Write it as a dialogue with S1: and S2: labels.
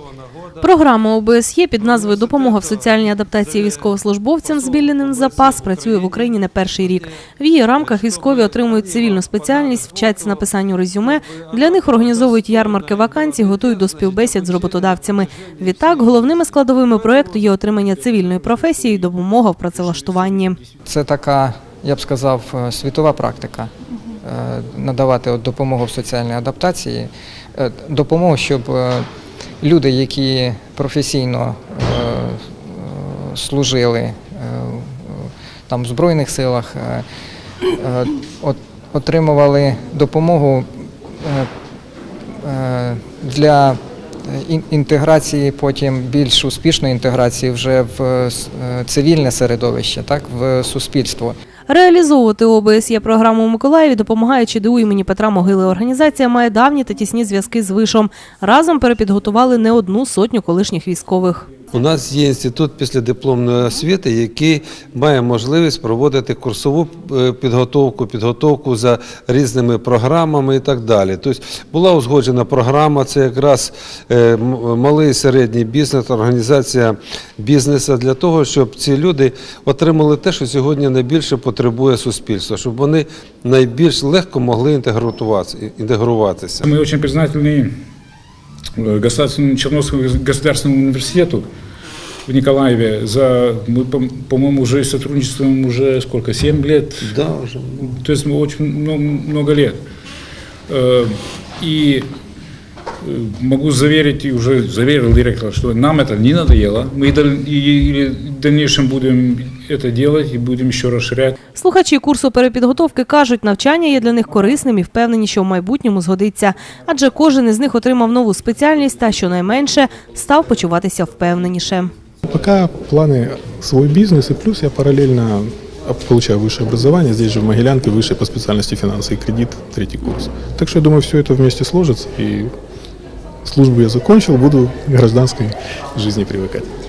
S1: Програма ОБСЄ під назвою Допомога в соціальній адаптації військовослужбовцям, з запас, працює в Україні не перший рік. В її рамках військові отримують цивільну спеціальність, вчаться написанню резюме. Для них організовують ярмарки вакансій, готують до співбесід з роботодавцями. Відтак, головними складовими проекту є отримання цивільної професії і допомога в працевлаштуванні.
S2: Це така, я б сказав, е, світова практика. е, Надавати допомогу в соціальній адаптації, е, допомогу, щоб люди, які професійно е, служили е, там в Збройних силах, е, от- отримували допомогу для інтеграції, потім більш успішної інтеграції вже в цивільне середовище, так, в суспільство.
S1: Реалізовувати ОБСЄ програму у Миколаєві допомагає ЧДУ імені Петра Могили. Організація має давні та тісні зв'язки з вишом. Разом перепідготували не одну сотню колишніх військових.
S3: У нас є інститут післядипломної освіти, який має можливість проводити курсову е, підготовку, підготовку за різними програмами і так далі. Тобто була узгоджена програма, це якраз е, малий і середній бізнес, організація бізнесу для того, щоб ці люди отримали те, що сьогодні найбільше потребує суспільство, щоб вони найбільш легко могли інтегруватися.
S4: Ми дуже признательні государственному, Черновскому государственному университету в Николаеве. За, мы, по-моему, уже сотрудничествуем уже сколько, 7 лет?
S3: Да, уже.
S4: То есть мы очень много, много лет. Э, и э, могу заверить, и уже заверил директор, что нам это не надоело. Мы и в дальнейшем будем это делать і будемо еще расширять.
S1: Слухачі курсу перепідготовки кажуть, навчання є для них корисним і впевнені, що в майбутньому згодиться. Адже кожен із них отримав нову спеціальність та щонайменше став почуватися впевненіше.
S5: Пока плани свой бізнес і плюс я паралельно получаю высшее образування. Здесь же в Могилянке высшее по спеціальності фінанси и кредит, третій курс. Так що я думаю, все это вместе сложится і службу я закончил, буду к гражданской жизни привыкать.